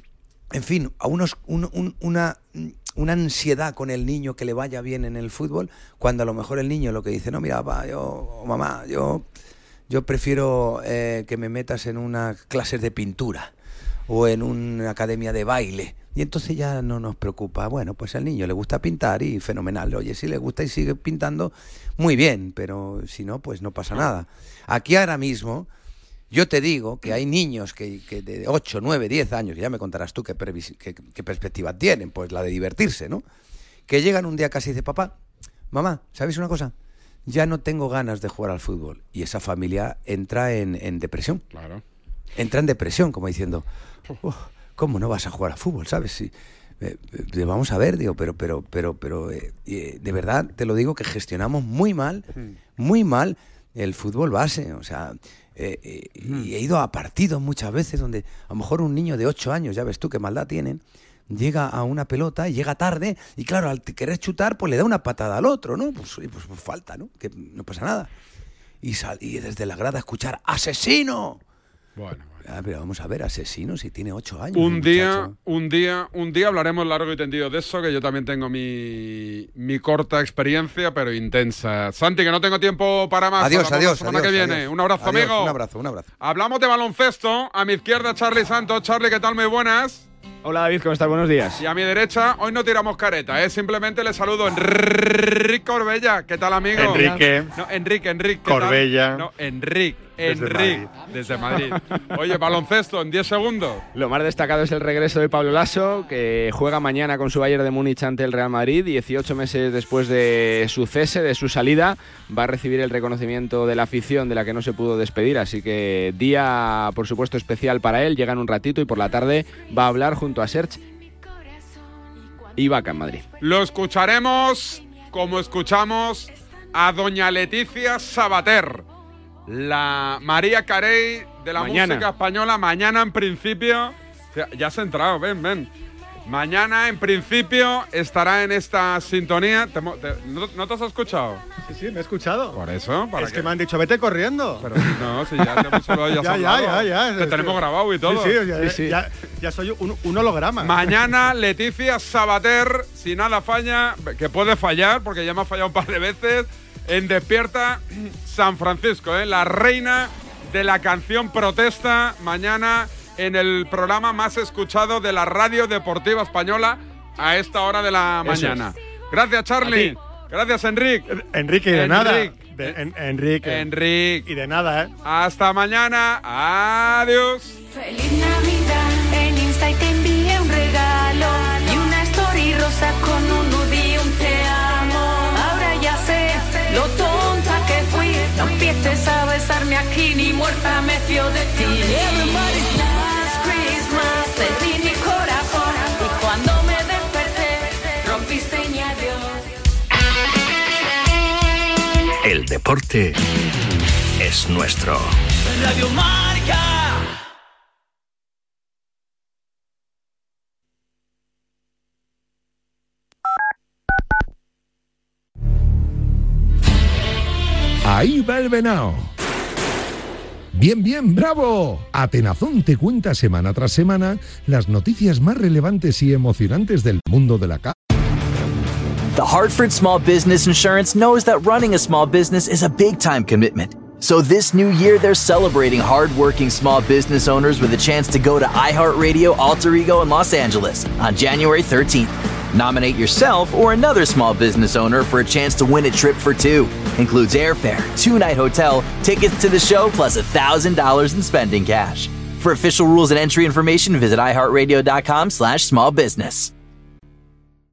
en fin, a unos, un- un- una, una ansiedad con el niño que le vaya bien en el fútbol, cuando a lo mejor el niño lo que dice, no, mira, papá, yo, mamá, yo, yo prefiero eh, que me metas en una clase de pintura o en una academia de baile. Y entonces ya no nos preocupa. Bueno, pues al niño le gusta pintar y fenomenal. Oye, si le gusta y sigue pintando, muy bien, pero si no, pues no pasa nada. Aquí ahora mismo, yo te digo que hay niños que, de 8, 9, 10 años, ya me contarás tú qué, qué- perspectiva tienen, pues la de divertirse, ¿no? Que llegan un día casi y dice, papá, mamá, ¿sabéis una cosa? Ya no tengo ganas de jugar al fútbol. Y esa familia entra en, en depresión. Claro. Entra en depresión, como diciendo, "Uf, ¿cómo no vas a jugar al fútbol? ¿Sabes? Si, eh, eh, vamos a ver, digo, pero, pero, pero, pero, eh, eh, de verdad te lo digo que gestionamos muy mal, muy mal el fútbol base. O sea, eh, eh, y he ido a partidos muchas veces donde a lo mejor un niño de 8 años, ya ves tú qué maldad tienen, llega a una pelota y llega tarde y claro, al querer chutar, pues le da una patada al otro, ¿no? Pues, pues, pues falta, ¿no? Que no pasa nada. Y, sal- y desde la grada escuchar ¡Asesino! Bueno. Ah, pero vamos a ver, asesino si tiene 8 años. Un el día, un día, un día hablaremos largo y tendido de eso, que yo también tengo mi, mi corta experiencia, pero intensa. Santi, que no tengo tiempo para más. Adiós, adiós, La semana adiós, que viene. adiós. Un abrazo, Adiós, amigo. Un abrazo, un abrazo. Hablamos de baloncesto. A mi izquierda, Charlie Santos. Charlie, ¿qué tal? Muy buenas. Hola David, ¿cómo estás? Buenos días. Y a mi derecha, hoy no tiramos careta, ¿eh? simplemente le saludo a Enrique Corbella. ¿Qué tal, amigo? Enrique. No, Enrique, Enrique. ¿qué tal? Corbella. No, Enrique. Desde Enrique. Desde Madrid. Oye, baloncesto en 10 segundos. Lo más destacado es el regreso de Pablo Lasso, que juega mañana con su Bayern de Múnich ante el Real Madrid. 18 meses después de su cese, de su salida, va a recibir el reconocimiento de la afición de la que no se pudo despedir. Así que día, por supuesto, especial para él. Llega en un ratito y por la tarde va a hablar junto a Serge y Vaca en Madrid. Lo escucharemos como escuchamos a doña Leticia Sabater, la María Carey de la Mañana. música española. Mañana, en principio, ya- has entrado, ven, ven. Mañana, en principio, estará en esta sintonía. Te te- ¿no, no te has escuchado? Sí, sí, me he escuchado. Por eso, para es que me han dicho, vete corriendo. Pero si no, si ya te hemos ya ya, ya, ya, ya. Te Es tenemos que- grabado y todo. Sí, sí, ya, Ya, ya soy un, un holograma. Mañana Leticia Sabater, si nada falla, que puede fallar porque ya me ha fallado un par de veces, en Despierta San Francisco, ¿eh? la reina de la canción protesta, mañana en el programa más escuchado de la radio deportiva española a esta hora de la mañana. Gracias, Charlie. Gracias, Enrique. Enrique, y de nada. Enrique. De- en- Enrique. Enrique. Y de nada, ¿eh? Hasta mañana. Adiós. Feliz Navidad. Besarme aquí. bikini muerta me fío de ti. Everybody's last Christmas, te di mi corazón y cuando me desperté rompiste mi adiós. El deporte es nuestro. Radio Marca. Ahí va el venao. Bien, bien, bravo. Atenazón te cuenta semana tras semana las noticias más relevantes y emocionantes del mundo de la ca. The Hartford Small Business Insurance knows that running a small business is a big time commitment. So this new year, they're celebrating hardworking small business owners with a chance to go to iHeartRadio Alter Ego in Los Angeles on January 13th. Nominate yourself or another small business owner for a chance to win a trip for two. Includes airfare, two-night hotel, tickets to the show, plus $1,000 in spending cash. For official rules and entry information, visit iHeartRadio.com slash small business.